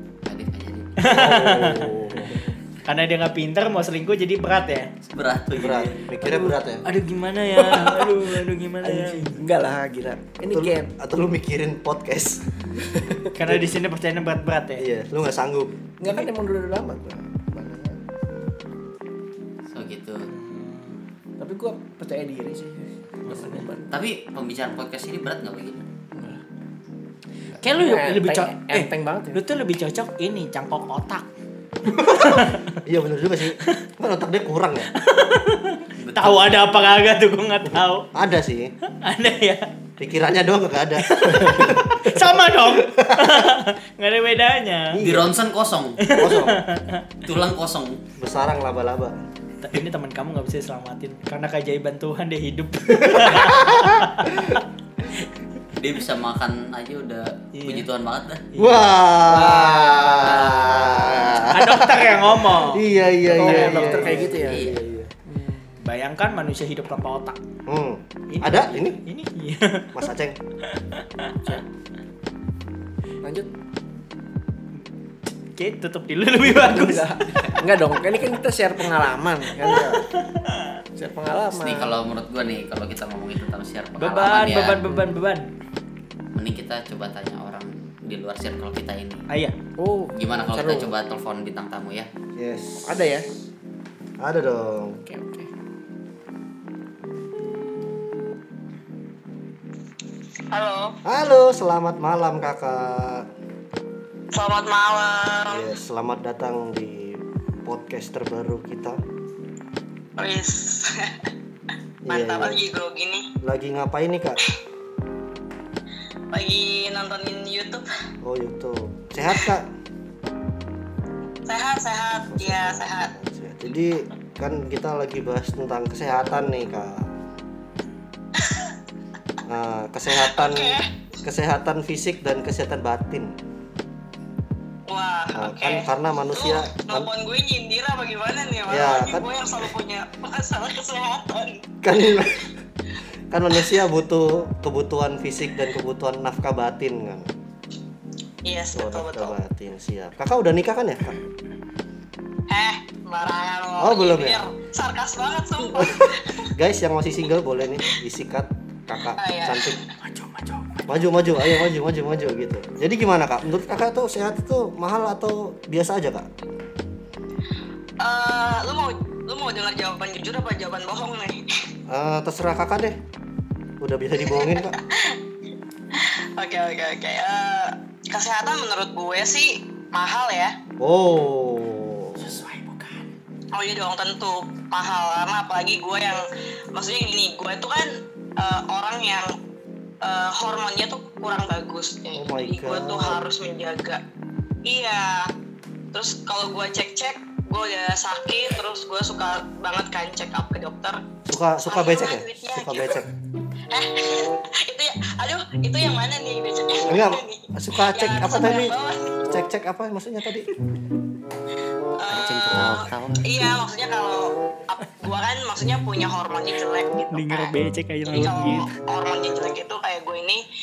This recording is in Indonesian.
adik aja deh. Oh, Karena dia nggak pintar mau selingkuh jadi berat ya. Berat tuh Oh, berat. jadi. Mikirnya berat ya. Aduh gimana ya? Aduh, aduh gimana ya? Enggak lah, gila. Ini Atau lu- gen. Atau lu mikirin podcast. Karena di sini percayaan berat-berat ya. Iya, lu nggak sanggup. Enggak kan emang udah lama gua. So gitu. Tapi tapi gue percaya diri sih Maksudnya, Tapi pembicaraan podcast ini berat nggak begitu? Kayak lu Enteng- lebih eh, cocok. enteng banget ya. Lu tuh lebih cocok ini cangkok otak. iya bener juga sih kan otak dia kurang ya Tahu ada apa kagak tuh gua nggak tahu. ada sih Ada ya. pikirannya doang gak ada Sama dong. Nggak ada bedanya. Di ronsen kosong, kosong tulang kosong. bersarang laba-laba T- Ini teman kamu nggak bisa selamatin karena keajaiban Tuhan dia hidup. Dia bisa makan aja udah Iya. puji Tuhan banget dah. wah Ada dokter yang ngomong. iya iya Oh, iya dokter iya, kayak iya. gitu ya. Iya. Bayangkan manusia hidup tanpa otak. hmm. Ini- ada ini Ini iya. Mas Aceng Lanjut. Oke, tutup dulu lebih bagus. Enggak. Enggak dong. Ini kan kita share pengalaman kan. Share pengalaman. Nih kalau menurut gua nih kalau kita ngomongin tentang share pengalaman Beban, ya, beban, beban, beban. mending kita coba tanya orang di luar circle kita ini. Ayah. Oh, Gimana kalau seru. kita coba telepon bintang tamu ya? Hmm. yes Ada ya? ada dong Oke, oke. Halo, halo selamat malam kakak selamat malam. yes selamat datang di podcast terbaru kita Wis. Iya, iya. Mantap lagi gue gini. lagi ngapain nih kak Lagi nontonin YouTube. oh YouTube sehat kak Sehat, sehat. Ya, sehat. Sehat. jadi kan kita lagi bahas tentang kesehatan nih kak Nah, kesehatan kesehatan fisik dan kesehatan batin Wah, Nah, oke. kan karena manusia Lu nelpon gue nyindir apa gimana nih? Malah Ya, lagi kan- gue yang selalu punya masalah kesehatan. kan kan manusia butuh kebutuhan fisik dan kebutuhan nafkah batin kan Yes, Oh, betul, nafkah betul. batin siap kakak udah nikah kan ya kak Eh, barangan lo. Oh, belum ya? nyindir. Sarkas banget, sumpah. guys yang masih single boleh nih disikat kakak Ah, iya. cantik maju maju ayo maju maju maju gitu jadi gimana kak menurut kakak tuh sehat tuh mahal atau biasa aja kak Eh, lu mau lu mau dengar jawaban jujur apa jawaban bohong nih? Eh, terserah kakak deh udah bisa dibohongin kak Oke oke oke. Eh, kesehatan menurut gue sih mahal ya. oh Oh iya dong tentu mahal karena apalagi gue yang maksudnya gini gue tuh kan eh, orang yang eh, hormonnya tuh kurang bagus. Oh my Jadi gue God. tuh harus menjaga. Iya. Terus kalau gue cek cek gue udah sakit terus gue suka banget kan check up ke dokter. suka suka Ayo becek lah ya duitnya, suka gitu. becek Eh itu ya, aduh itu yang mana nih beceknya? yang enggak mana nih? suka Yang cek atas apa sama tadi yang bawah? eh, cek cek apa maksudnya tadi Acing ketawa-ketawa. Iya, maksudnya kalau ap- gua kan maksudnya punya hormonnya jelek gitu. Dengar kan. becek aja Jadi lalu kalau gitu. hormonnya jelek itu kayak gue ini